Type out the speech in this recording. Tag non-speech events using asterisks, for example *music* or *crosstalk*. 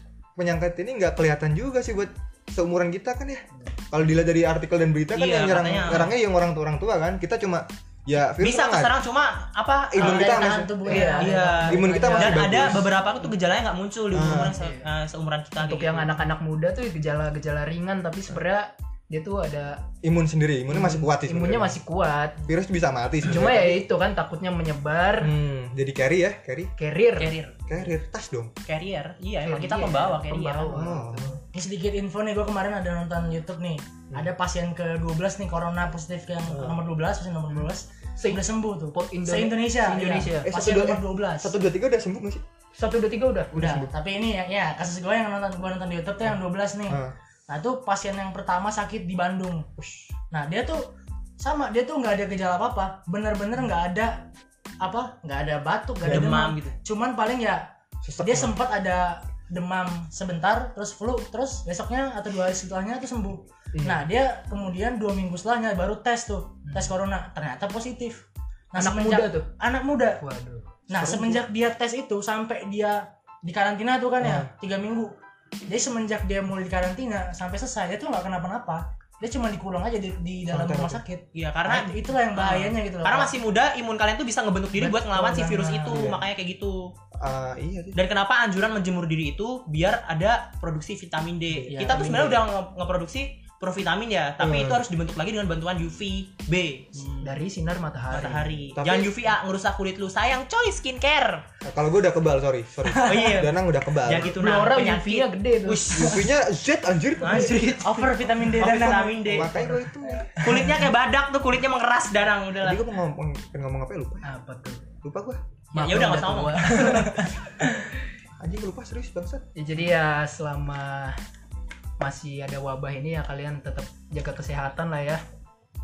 penyakit ini nggak kelihatan juga sih buat seumuran kita kan ya. Kalau dilihat dari artikel dan berita kan Iya, yang nyerang, katanya. nyerangnya yang orang tua orang tua kan. Kita cuma ya virus Bisa kan nggak- keserang cuma apa? Imun Ah. eh, kita Daya tahan masih- tubuh Iya. ya. Iya. Imun kita masih Dan ada bagus. beberapa tuh gejalanya nggak muncul di Ah. umuran se- eh, seumuran kita. Untuk kayak yang gitu. anak-anak muda tuh gejala-gejala ringan tapi sebenarnya dia tuh ada imun sendiri, imunnya masih kuat sih. imunnya sebenarnya. masih kuat. virus bisa mati sih. Cuma ya itu kan takutnya menyebar Hmm, jadi carry ya, carry. carrier. Carrier. Carrier tas dong. Carrier. Iya, emang Carrier, kita pembawa carrier. Oh. Pembawa. Ini sedikit info nih, gue kemarin ada nonton YouTube nih. Hmm. Ada pasien ke-12 nih corona positif yang Ah. nomor 12, pasien nomor 12. Se- Udah sembuh tuh. Po- Indone- Se-Indonesia. iya. Se-Indonesia. Eh, Pasien satu dua- nomor 12. Satu dua tiga udah sembuh nggak sih? Satu dua tiga udah. Udah, tapi ini ya, ya kasus gue yang nonton gue nonton di YouTube tuh yang 12 nih. Ah. Nah, itu pasien yang pertama sakit di Bandung. Nah, dia tuh sama, dia tuh nggak ada gejala apa-apa. Bener-bener nggak ada apa? nggak ada batuk, nggak ada Demam gitu. Cuman paling ya Sesek. dia sempat ada demam sebentar terus flu terus besoknya atau dua hari setelahnya itu sembuh Iya. nah dia kemudian dua minggu setelahnya baru tes tuh tes corona ternyata positif nah, Anak semenjak- muda tuh. anak muda Waduh. nah semenjak dia tes itu sampai dia di karantina tuh kan ya tiga minggu jadi semenjak dia mulai di karantina sampai selesai dia tuh nggak kenapa-napa dia cuma dikurung aja di, di dalam Santai rumah aja. sakit Iya, karena karena Nah, itulah yang bahayanya gitu loh karena masih muda, imun kalian tuh bisa ngebentuk diri buat Betul ngelawan si virus banget. itu, Iya. makanya kayak gitu. Ah, iya sih. Dan kenapa anjuran menjemur diri itu biar ada produksi vitamin D. Iya, Kita vitamin tuh sebenarnya D. udah nge- ngeproduksi provitamin ya, tapi Hmm. itu harus dibentuk lagi dengan bantuan UVB Dari sinar matahari. matahari. Tapi- Jangan UVA ngerusak kulit lu. Sayang, coy skincare. Nah, Kalau gua udah kebal, sorry, sorry. Oh *laughs* iya. Danang udah kebal. Jangan gitu nah, Blora UV-nya penyakit. gede tuh. Ush, UV-nya Z anjir. anjir. over vitamin D dan Over vitamin D. Makanya gua itu. Kulitnya kayak badak tuh, kulitnya mengeras danang udah lah. Tadi gua mau ngomong pengen ngomong apa ya lupa. Apa tuh? Lupa gua. Ya, ya udah nggak usah ngomong. Anjing lupa serius bangsat. Ya, jadi ya selama masih ada wabah ini ya kalian tetap jaga kesehatan lah ya.